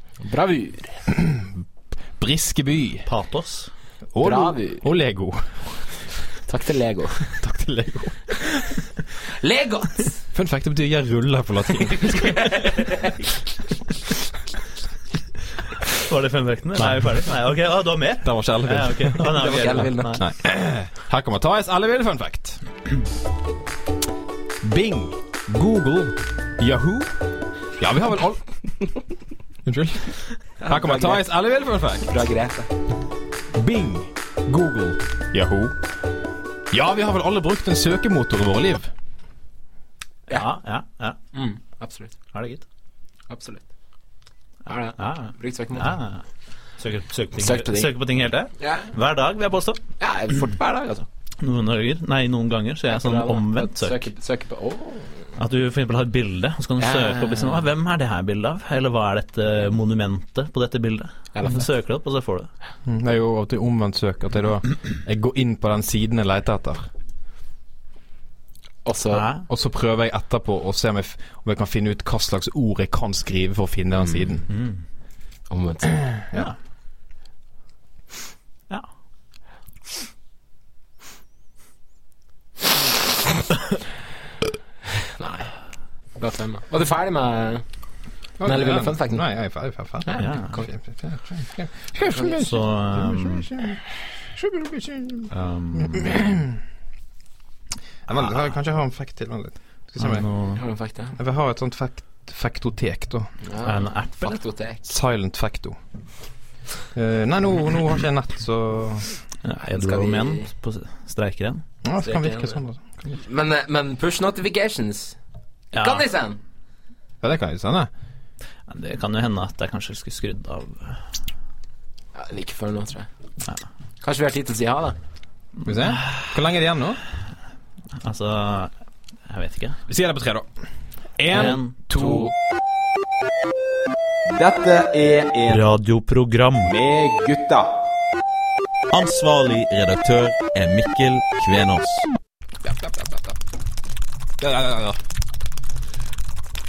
Bravur. Briskeby Patos. og, Bravur. og Lego. Takk til Lego. Takk til Lego. Legot! Fun fact det betyr 'jeg ruller' på latin. Var det femvekten? Nei, er vi ferdig? Nei, ok, ah, du har mer? Den var ikke ellevill. Ja, ok. Ah, nei, ok. ellevill nok. Nei. Nei. Her kommer Thais elleville fun fact. Bing, Google, Yahoo Ja, vi har vel all... Unnskyld. Her kommer Thais elleville fun fact. Bra Grete. Bing, Google, Yahoo Ja, vi har vel alle brukt en søkemotor i våre liv. Ja, ja, ja. Mm, Absolutt. Er det gitt? Absolutt. Ja, ja. Brukt søkemotor. Ah. Søker, søker, ting, Søk på ting. søker på ting hele tida? Ja. Hver dag, vil jeg påstå. Ja, fort hver dag, altså. Noen dager, nei, noen ganger så er jeg sånn omvendt søk. Søker, søker på Åh. At du for eksempel har et bilde, og så kan du Ja. søke opp liksom, «Å, Hvem er det her bildet av? Eller hva er dette monumentet på dette bildet? Eller Så søker du opp, og så får du det. Mm, Det er jo alltid omvendt søk. At jeg da jeg går inn på den siden jeg leter etter, Og så Hæ? og så prøver jeg etterpå å se om jeg, f- om jeg kan finne ut hva slags ord jeg kan skrive for å finne den siden. omvendt. Ja. ja. Nei. Bra stemme. Var du ferdig med Nei, eller vil du fun facten? Nei, jeg er ferdig. ferdig, ferdig. Ja. Så Så um, um, Ja, vent, jeg Kanskje jeg har en fact til. Vent litt. Skal vi se om er det jeg- noe- Har du en fakta? Jeg vil ha et sånt fact, faktotek, da. er det noe app, eller? Faktotek. Silent facto. Eh, nei, nå, nå har ikke jeg nett, så Ja, er det Skal vi- noe menn på streiker igjen? ja, Det kan virke sånn. Altså. Men, eh, men push notifications Ja, kan de sende! Ja, det kan jeg sende. det kan jo hende at jeg kanskje skulle skrudd av Ja, like før nå, tror jeg. Ja. Kanskje vi har tid til å si ha det? Skal vi se. Hvor lenge er det igjen nå? Altså, jeg vet ikke. Vi sier det på tre, da. En, To. Dette er en radioprogram. med gutta. Ansvarlig redaktør er Mikkel Kvenås. Ja, ja, ja, ja.